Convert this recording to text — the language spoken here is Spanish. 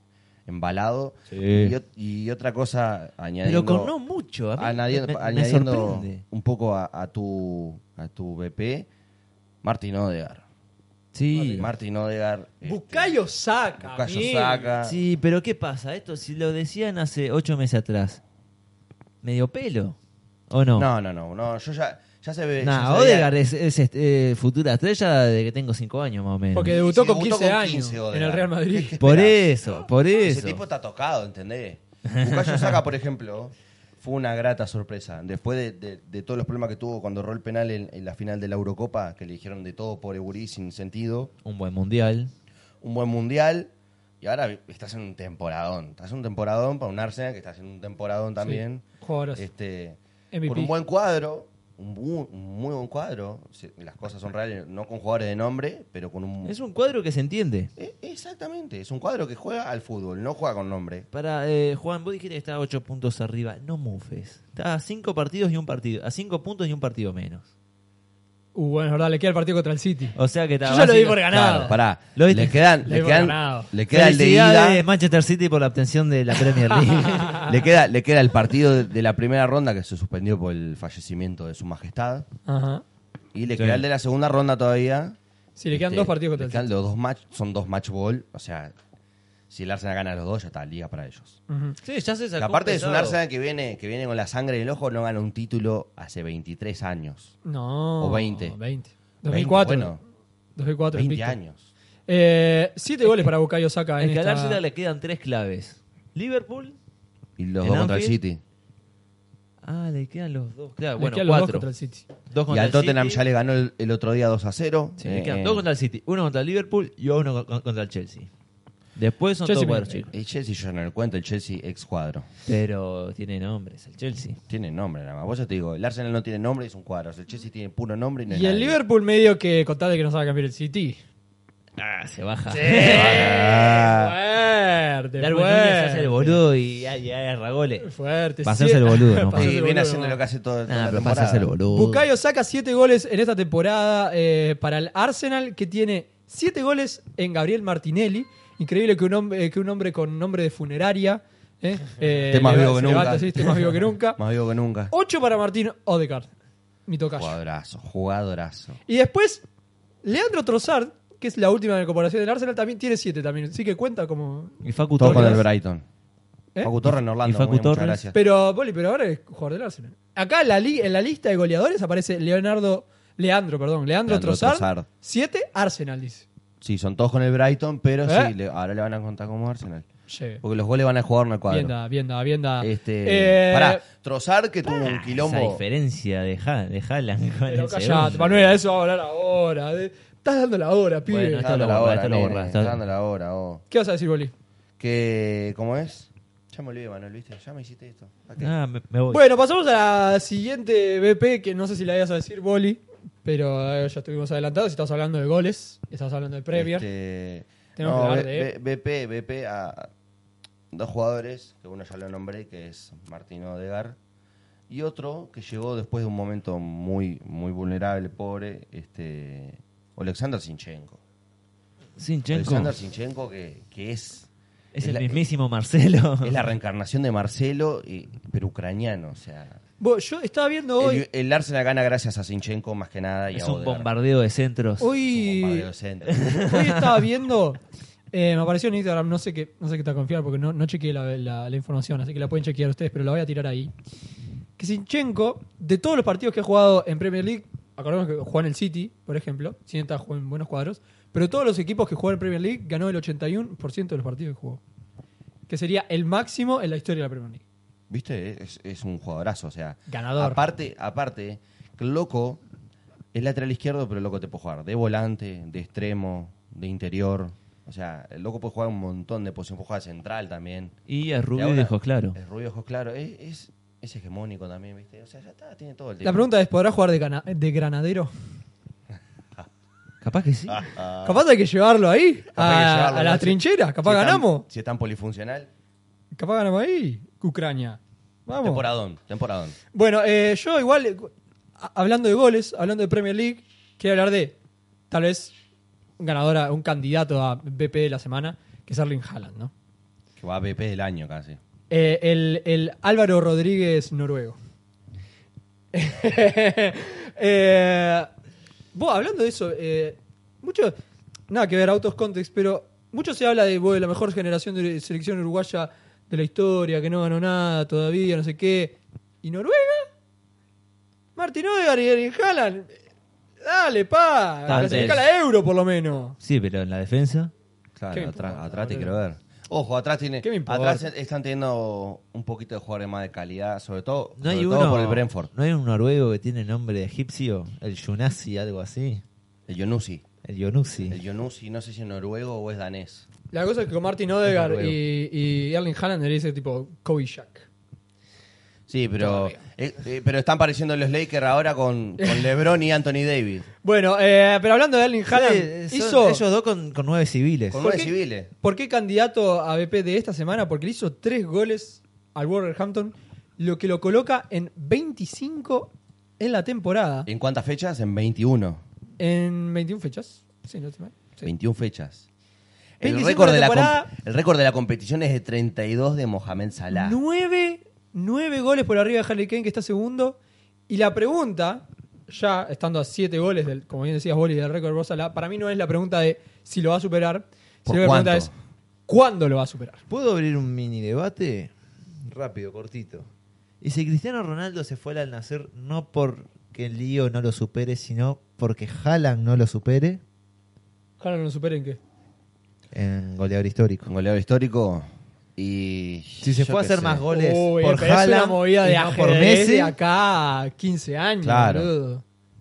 embalado. Y, ot- y otra cosa, añadiendo... Pero con no mucho. A mí me, añadiendo me añadiendo sorprende. un poco a, a tu, a tu BP, Martin Odegar. Sí. Martin Odegar. este, Bucayo saca. Bucayo amigo. Saka. Sí, pero ¿qué pasa? Esto si lo decían hace ocho meses atrás. ¿Medio pelo? ¿O no? No, no, no, no, Yo ya, ya se ve... Nah, ya se veía- Odegaard es, es, este, eh, futura estrella de que tengo cinco años más o menos. Porque debutó Sí, con debutó 15 con años 15 en Odegaard. el Real Madrid. por eso, por Ese eso. tipo está tocado, ¿entendés? Bucayo Saca, por ejemplo, fue una grata sorpresa. Después de, de- de todos los problemas que tuvo cuando erró el penal en, en la final de la Eurocopa, que le dijeron de todo, pobre gurí, sin sentido, Un buen mundial. un buen mundial. Y ahora vi- estás en un temporadón. Estás en un temporadón para un Arsenal que está haciendo un temporadón también. Jugadoras. Este, MVP. con un buen cuadro, un, bu- un muy buen cuadro. Sí, Las cosas son reales, no con jugadores de nombre, pero con un... Es un cuadro que se entiende. Eh, exactamente, es un cuadro que juega al fútbol, no juega con nombre. Para eh, Juan, vos dijiste que estaba 8 puntos arriba. No mufes. Está a 5 partidos y un partido. A 5 puntos y un partido menos. Uh, bueno, es verdad, le queda el partido contra el City. O sea que está. Yo ya lo di básica- por ganado. Claro, pará. Lo viste. le quedan, Le le hemos quedan- ganado. le queda el de Felicidades, ida, Manchester City por la obtención de la Premier League. le queda, le queda el partido de, de la primera ronda que se suspendió por el fallecimiento de su majestad Ajá. y le Sí. queda el de la segunda ronda todavía. Sí, le quedan Este, dos partidos contra le el quedan City. los dos match, son dos match ball, o sea, si el Arsenal gana los dos ya está liga para ellos. Ujú. sí, ya se Que sacó. aparte es un pesado. Arsenal que viene, que viene con la sangre en el ojo, no gana un título hace 23 años. No. O 20. 20. 2004. 20, bueno, 2004. 20 invicto. años. Eh, siete goles para Bukayo Saka en Es que al esta- Arsenal le quedan tres claves. Liverpool. Y los ¿En dos contra el Anfield? City. Ah, le quedan los dos. le Claro, bueno, quedan los dos cuatro. contra el City. Dos Y contra al el Tottenham City. ya le ganó el, el otro día 2 a 0. Sí, le Eh, quedan eh, dos contra el City, uno contra el Liverpool y uno co- co- contra el Chelsea. Después son Chelsea todos cuadros Milan. chicos. El Chelsea yo no le cuento, el Chelsea ex cuadro. Pero tiene nombres el Chelsea. Tiene nombre nada más. Vos ya te digo, el Arsenal no tiene nombre, es un cuadro. El Chelsea tiene puro nombre y no es Y el nadie. Liverpool medio que con tal de que no sabe cambiar el City. Ah, se baja. Ah, Fuerte, Darwin Núñez se hace fuerte. el boludo y, y agarra goles. Fuerte. Va a hacerse el boludo, ¿no? Va a hacerse y el viene boludo, haciendo ¿no? lo que hace todo, toda Ah, la pero temporada. pasás el boludo. Bukayo saca 7 goles en esta temporada eh, para el Arsenal, que tiene 7 goles en Gabriel Martinelli. Increíble que un hombre, eh, que un hombre con nombre de funeraria. eh, eh, Esté más le va- vivo que se levanta, nunca. sí, esté más vivo que nunca. Más vivo que nunca. 8 para Martín Odegaard, mi tocayo. Jugadorazo, jugadorazo. Y después, Leandro Trossard, que es la última de la comparación del Arsenal, también tiene 7 también. Así que cuenta como... Y Facu Todo con Torres. el Brighton. ¿Eh? Facu Torres en Orlando. y Facu muy bien, muchas Torres. gracias. Pero, Poli, pero ahora es jugador del Arsenal. Acá en la, li- en la lista de goleadores aparece Leonardo... Leandro, perdón. Leandro, Leandro Trossard. Trossard. 7, Arsenal, dice. Sí, son todos con el Brighton, pero ¿Eh? sí, le- ahora le van a contar como Arsenal. Lleve. Porque los goles van a jugar en el cuadro. Bien da, bien da, bien da. Este, Eh, pará, Trozar que tuvo Ah, un quilombo. Esa diferencia de, ha de Haaland con Pero el callate, eh. segundo. Manuel, a eso va a hablar ahora. De- Estás dando la hora, pibe. Bueno, Está dando Esto lo la borra, hora, esto lo nene, borra, está esto- dando la hora, oh. ¿Qué vas a decir, Boli? Que, ¿cómo es? Ya me olvidé, Manuel, ¿viste? Ya me hiciste esto. ¿Para qué? Ah, me, me voy. Bueno, pasamos a la siguiente BP, que no sé si la ibas a decir, Boli, pero eh, ya estuvimos adelantados. Estás hablando de goles, estás hablando de Premier. Este, Tenemos no, que hablar B- B- BP, BP a dos jugadores, que uno ya lo nombré, que es Martín Odegar, y otro que llegó después de un momento muy, muy vulnerable, pobre, este, Alexander Sinchenko. Sinchenko Alexander Sinchenko que, que es... es es el la- mismísimo Marcelo. Es la reencarnación de Marcelo, y- pero ucraniano, o sea... Vos, yo estaba viendo hoy. El, el Arsenal gana gracias a Sinchenko más que nada. Y Es a un Odegaard. bombardeo de centros. Un hoy, bombardeo de centro. hoy estaba viendo. eh, me apareció en Instagram, no sé qué, no sé qué está confiar porque no, no chequeé la, la- la información, así que la pueden chequear ustedes, pero la voy a tirar ahí. Que Sinchenko, de todos los partidos que ha jugado en Premier League, acordemos que juega en el City, por ejemplo, Sienta jugó en buenos cuadros, pero todos los equipos que juegan en Premier League ganó el 81% de los partidos que jugó. Que sería el máximo en la historia de la Premier League. ¿Viste? Es, es un jugadorazo, o sea. Ganador. Aparte, aparte, que loco es lateral izquierdo, pero loco te puede jugar de volante, de extremo, de interior. O sea, el loco puede jugar un montón de posiciones, puede jugar central también. Y a Y Rubio ahora, dijo, claro. Es rubio ojos claro. Es, es, es hegemónico también, ¿viste? O sea, ya está, tiene todo el La pregunta es, ¿podrá jugar de, gana- de granadero? Capaz que sí. Ah. Capaz hay que llevarlo ahí, a, ah, a la trinchera, capaz ganamos. si es tan polifuncional. Capaz ganamos ahí, Ucrania. Vamos. Temporadón, temporadón. Bueno, eh, yo igual, eh, a- hablando de goles, hablando de Premier League, quiero hablar de tal vez un ganador, a- un candidato a BP de la semana, que es Erling Haaland, ¿no? Que va a BP del año casi. Eh, el, el Álvaro Rodríguez noruego. Eh, vos, hablando de eso, eh, mucho. Nada que ver, autos context, pero mucho se habla de, vos, de la mejor generación de selección uruguaya de la historia, que no ganó nada todavía, no sé qué. ¿Y Noruega? Martin Odegaard y Erling Haaland. Dale, pa. Tal vez. Clasifica la euro, por lo menos. Sí, pero en la defensa. Claro, Qué atrás, importa, atrás te boludo. quiero ver. Ojo, atrás tiene. ¿Qué me importa? atrás están teniendo un poquito de jugadores más de calidad, sobre todo, No hay sobre todo uno. por el Brentford. No hay un noruego que tiene nombre de egipcio, el Yunasi, algo así. El Yonusi. El Yonusi. El Yonusi, no sé si es noruego o es danés. La cosa es que con Martin Odegaard Noruego. y, y Erling Haaland debería ser tipo Kobe Shaq. Sí, pero, eh, eh, pero están pareciendo los Lakers ahora con, con LeBron y Anthony Davis. Bueno, eh, pero hablando de Erling Haaland, Sí, eh, son hizo... Ellos dos con, con nueve civiles. Con ¿Por nueve qué? civiles. ¿Por qué candidato a BP de esta semana? Porque le hizo tres goles al Wolverhampton, lo que lo coloca en 25 en la temporada. ¿En cuántas fechas? En 21. En 21 fechas. Sí, no estoy mal. Sí. 21 fechas. El 25 récord, la de la temporada. comp- el récord de la competición es de 32 de Mohamed Salah. Nueve, nueve goles por arriba de Harry Kane, que está segundo. Y la pregunta, ya estando a siete goles, del, como bien decías, Boli, del récord de Mo Salah, para mí no es la pregunta de si lo va a superar, ¿Por sino la cuánto? pregunta es ¿cuándo lo va a superar? ¿Puedo abrir un mini debate? Rápido, cortito. Y si Cristiano Ronaldo se fue al Al Nacer no porque el lío no lo supere, sino porque Haaland no lo supere Haaland no lo supera en qué. en goleador histórico. Un goleador histórico. Y. Si se yo fue a qué hacer sé. más goles Uy, por pero es una Haaland movida de y no por ajedrez Messi, de acá a 15 años, Claro. boludo.